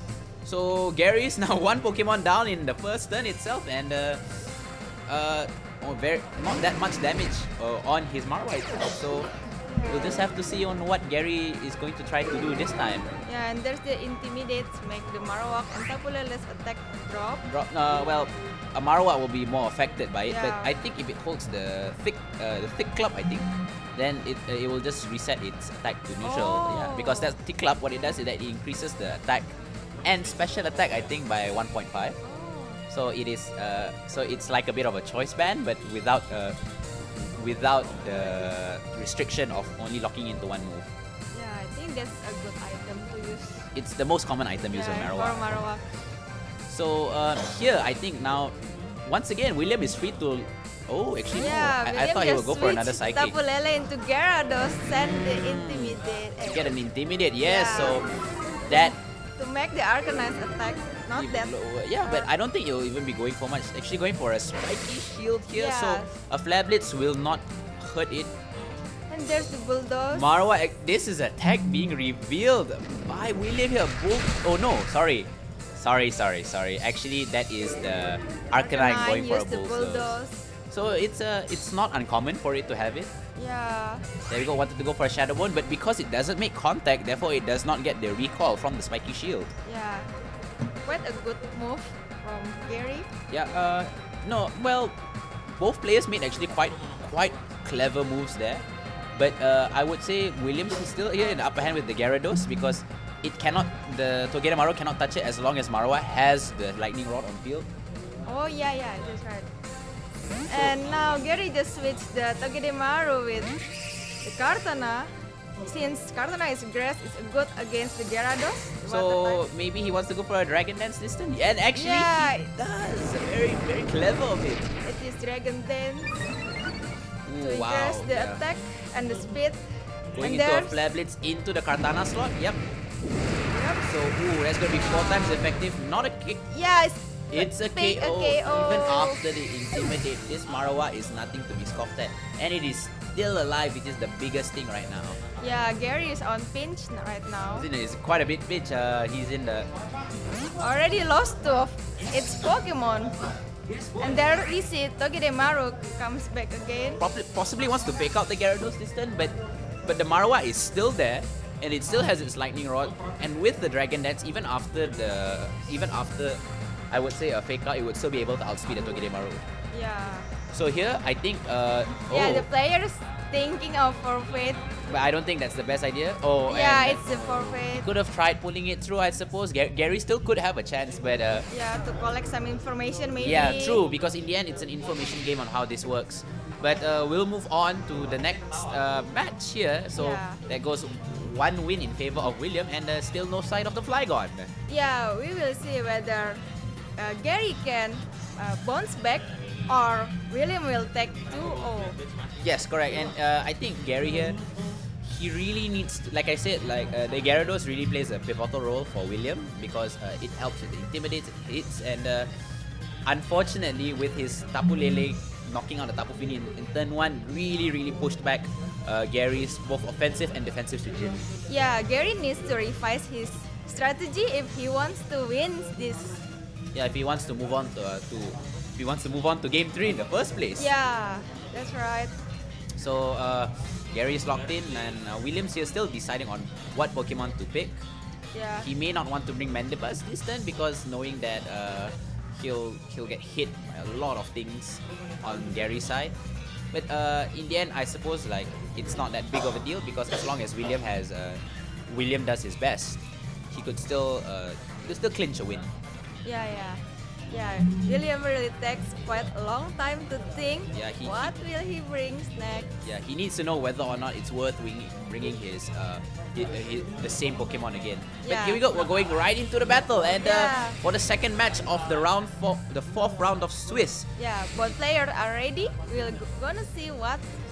So Garry is now one Pokemon down in the first turn itself, and uh, uh, oh, very not that much damage uh, on his Marowak. So we'll just have to see on what Garry is going to try to do this time. Yeah, and there's the Intimidate to make the Marowak and Tapu attack drop. Drop, uh, well, a Marowak will be more affected by it, but I think if it holds the thick, uh, the thick club, I think, then it uh, it will just reset its attack to neutral. Yeah, because Oh. that thick club, what it does is that it increases the attack and special attack, I think, by 1.5. Oh. So it is, uh, so it's like a bit of a choice band, but without uh, without the restriction of only locking into one move. Yeah, I think that's a good item to use. It's the most common item used on yeah, Marowak. Marowak. So uh, here, I think now, once again, William is free to. Oh, actually, Yeah, no. I, I thought he would go for another psychic. Tapu Lele into Gyarados, send the Intimidate. Get an intimidate, yes. Yeah. So that. to make the Arcanine attack, not even that. lower. Yeah, but I don't think you'll even be going for much. Actually, going for a spiky shield here, so a flare blitz will not hurt it. And there's the Bulldoze. Marowak, eh, this is attack being revealed by William here. Bull. Oh no, sorry. Sorry, sorry, sorry. Actually, that is the Arcanine going for a bulldoze. Bulldoze. So it's uh, it's not uncommon for it to have it. Yeah. There we go, wanted to go for a Shadow Bone, but because it doesn't make contact, therefore it does not get the recall from the Spiky Shield. Yeah. Quite a good move from Garry. Yeah, uh, no, well, both players made actually quite quite clever moves there. But uh, I would say Williams is still here in the upper hand with the Gyarados because it cannot, the Togedemaru cannot touch it as long as Marowak has the Lightning Rod on field. Oh yeah, yeah, that's right. And now Garry just switched the Togedemaru with the Kartana. Since is grass, it's good against the Gyarados. So maybe he wants to go for a Dragon Dance this turn. And actually, Yeah. he does. Very, very clever of him. it is Dragon Dance Ooh, to wow. increase the yeah. attack and the speed. Going and into a there's- Flare Blitz into the Kartana slot. Yep. Yep. So, ooh, that's to be four times effective. Not a kick. Yeah, it's, It's a KO. a KO. Even after the Intimidate, this Marowak is nothing to be scoffed at. And it is still alive, which is the biggest thing right now. Yeah, Garry is on pinch right now. He's, in, he's quite a bit bitch. Uh, he's in the... Already lost two of its Pokemon. And there we see Togedemaru comes back again. Probably, possibly wants to fake out the Gyarados this turn, but, but the Marowak is still there. And it still has its Lightning Rod. And with the Dragon Dance, even after the... Even after, I would say, a fake out, it would still be able to outspeed the Togedemaru. Yeah. So here, I think... Uh, oh, Yeah, the players thinking of forfeit. but I don't think that's the best idea. Oh, yeah, it's a forfeit. could have tried pulling it through, I suppose. Gar- Garry still could have a chance, but uh, Yeah, to collect some information maybe. yeah, true. Because in the end, it's an information game on how this works. But uh, we'll move on to the next uh, match here. So Yeah. that goes one win in favor of William, and uh, still no sight of the Flygon. Yeah, we will see whether uh, Garry can uh, bounce back or William will take 2-0. Yes, correct. And uh, I think Garry here, he really needs, to, like I said, like uh, the Gyarados really plays a pivotal role for William because uh, it helps with intimidates, it hits, and uh, unfortunately with his Tapu Lele knocking out the Tapu Fini in, in turn one really, really pushed back uh, Garry's both offensive and defensive strategy. Yeah, Garry needs to revise his strategy if he wants to win this. Yeah, if he wants to move on to, uh, to he wants to move on to game three in the first place. Yeah, that's right. So uh, Garry is locked in, and uh, Williams here still deciding on what Pokemon to pick. Yeah. He may not want to bring Mandibuzz this turn because knowing that uh, he'll he'll get hit by a lot of things on Garry's side. But uh, in the end, I suppose like it's not that big of a deal because as long as William has uh, William does his best, he could still uh, he could still clinch a win. Yeah, yeah. Yeah, William really takes quite a long time to think Yeah, he- what will he bring next. Yeah, he needs to know whether or not it's worth bringing his, uh, hi- uh, hi- the same Pokemon again. But Yeah. here we go. We're going right into the battle, and uh, for the second match of the round four, the fourth round of Swiss, Yeah, both players are ready. We're gonna see what